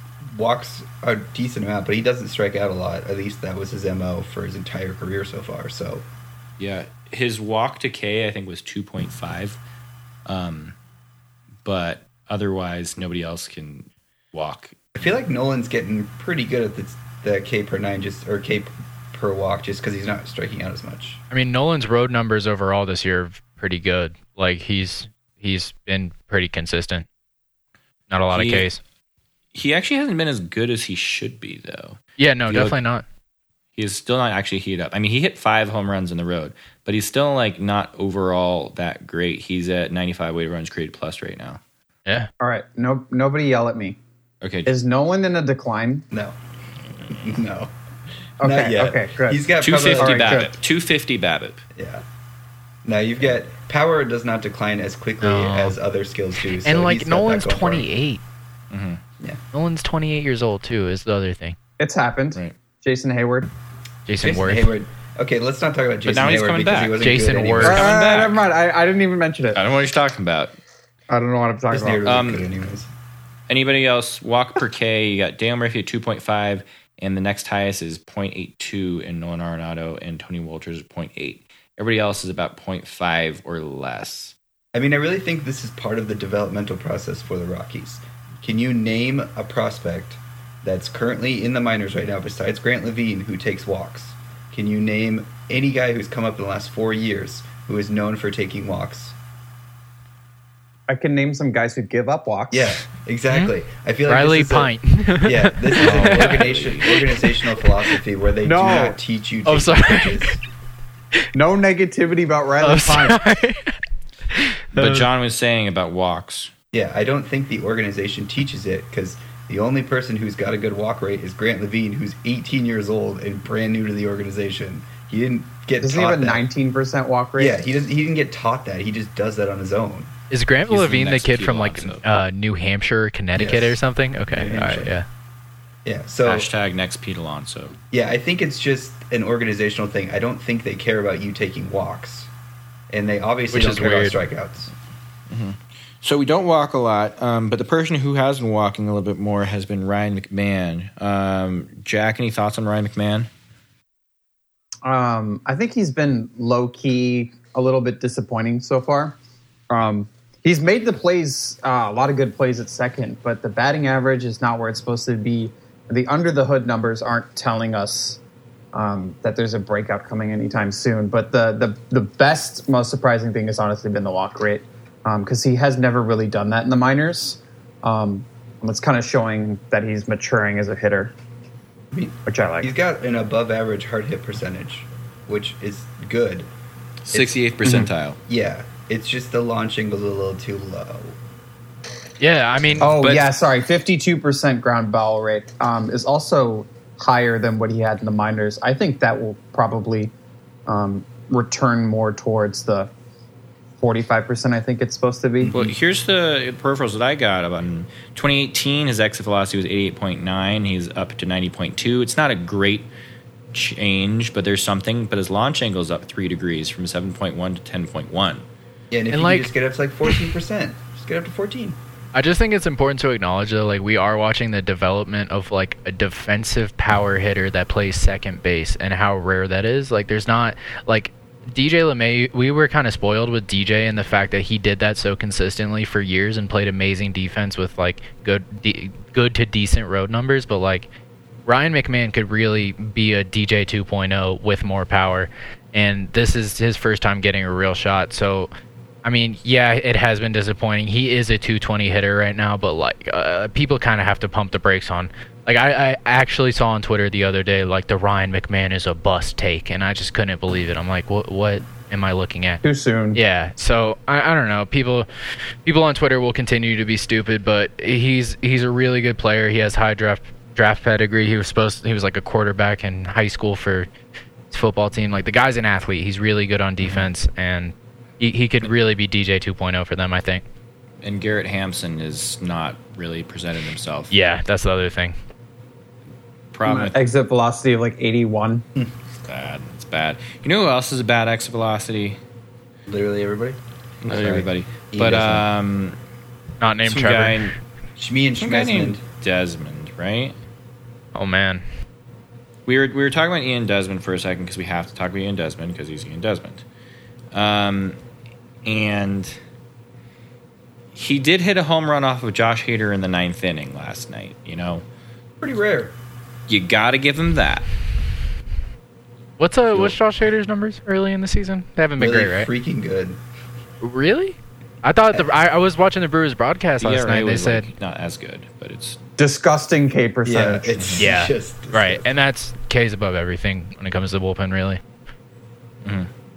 walks a decent amount, but he doesn't strike out a lot. At least that was his mo for his entire career so far. So Yeah, his walk to K I think was 2.5. Um, but otherwise nobody else can walk. I feel like Nolan's getting pretty good at the, the K per nine, just or K per walk, just because he's not striking out as much. I mean, Nolan's road numbers overall this year are pretty good. Like he's he's been pretty consistent. Not a lot He- of Ks. he actually hasn't been as good as he should be though. Yeah, no, You know- definitely not. He is still not actually heated up. I mean, he hit five home runs in the road, but he's still like not overall that great. He's at 95 weighted runs created plus right now. Yeah. All right, no, nobody yell at me. Okay, Is Nolan in a decline? No. no. Okay, Not yet. okay, good. He's got probably- 250 All right, BABIP. 250 BABIP. Yeah. Now you've got power does not decline as quickly No. as other skills do. so and he's like got that Nolan's going for him. 28. Mhm. Yeah. Nolan's 28 years old too. Is the other thing. It's happened. Right. Jason Hayward. Jason, Jason Worth. Hayward. Okay, let's not talk about Jason now he's Hayward coming because back. he wasn't Jason good Ward. anyways. coming Uh, back. Never mind. I, I didn't even mention it. Uh, I don't know what you're talking about. I don't know what I'm He's talking never about. really Um, good anyways. Anybody else? Walk per K. You got Dale Murphy at 2.5, and the next highest is 0.82, and Nolan Arenado and Tony Walters at 0.8. Everybody else is about 0.5 or less. I mean, I really think this is part of the developmental process for the Rockies. Can you name a prospect that's currently in the minors right now, besides Grant Levine, who takes walks? Can you name any guy who's come up in the last four years who is known for taking walks? I can name some guys who give up walks. Yeah, exactly. I feel like this Hmm? Riley is a- Pint. yeah, this is an organization, organizational philosophy where they No. do not teach you. Oh, taking sorry. pitches. No negativity about Riley I'm Pine. Oh, sorry. Uh, But John was saying about walks. Yeah, I don't think the organization teaches it because the only person who's got a good walk rate is Grant Levine, who's 18 years old and brand new to the organization. He didn't get Doesn't he taught have a that. 19% walk rate? Yeah, he doesn't. He didn't get taught that. He just does that on his own. Is Grant He's the Levine the, next kid Pete from like Alonso. uh, New Hampshire, Connecticut, Yes. or something? Okay, New all right, Hampshire. yeah. Yeah. So Hashtag next Pete Alonso. yeah, I think it's just an organizational thing. I don't think they care about you taking walks, and they obviously Which don't is care weird. about strikeouts. So we don't walk a lot, um, but the person who has been walking a little bit more has been Ryan McMahon. Um, Jack, any thoughts on Ryan McMahon? Um, I think he's been low key, a little bit disappointing so far. Um, he's made the plays, uh, a lot of good plays at second, but the batting average is not where it's supposed to be. The under the hood numbers aren't telling us um, that there's a breakout coming anytime soon. But the the the best, most surprising thing has honestly been the walk rate because he has never really done that in the minors. Um, and it's kind of showing that he's maturing as a hitter, which I like. He's got an above average hard hit percentage, which is good. 68th percentile. Yeah, it's just the launching was a little too low. Yeah, I mean, Oh but- yeah, sorry. Fifty-two percent ground ball rate um, is also higher than what he had in the minors. I think that will probably um, return more towards the forty-five percent. I think it's supposed to be. Well, here's the peripherals that I got about him. 2018. His exit velocity was 88.9. He's up to 90.2. It's not a great change, but there's something. But his launch angle is up three degrees from 7.1 to 10.1. Yeah, and if And, you like- can just get up to like 14%, just get up to 14. I just think it's important to acknowledge that like we are watching the development of like a defensive power hitter that plays second base and how rare that is. Like there's not like DJ LeMay we were kind of spoiled with DJ and the fact that he did that so consistently for years and played amazing defense with like good de- good to decent road numbers, but like Ryan McMahon could really be a DJ 2.0 with more power, and this is his first time getting a real shot. So, I mean, yeah, it has been disappointing. He is a 220 hitter right now, but like uh, people kind of have to pump the brakes on. Like I, I actually saw on Twitter the other day, like the Ryan McMahon is a bust take, and I just couldn't believe it. I'm like, what? What am I looking at? Too soon. Yeah, so I, I don't know. People, people on Twitter will continue to be stupid, but he's he's a really good player. He has high draft draft pedigree. He was supposed he was like a quarterback in high school for his football team. Like the guy's an athlete. He's really good on defense, and he, he could really be DJ 2.0 for them. I think. And Garrett Hampson is not really presented himself. Yeah, that's the other thing. Problem with Um, Exit velocity of like eighty-one. it's bad. It's bad. You know who else is a bad exit velocity? Literally everybody. Not Sorry. everybody. He But doesn't. um, Not named some Trevor. guy, Sh- Me and some guy Schmesmond. named Desmond, right? Oh man. we were we were talking about Ian Desmond for a second because we have to talk about Ian Desmond because he's Ian Desmond, um, and he did hit a home run off of Josh Hader in the ninth inning last night. You know, Pretty rare. you got to give him that. What's uh what's Josh Hader's numbers early in the season? They haven't been Really great, right? freaking good. really? I thought the I, I was watching the Brewers broadcast last ERA night. They was, said like, not as good, but it's Disgusting K Yeah, percentage. it's Yeah. just right, and that's K's above everything when it comes to the bullpen. Really,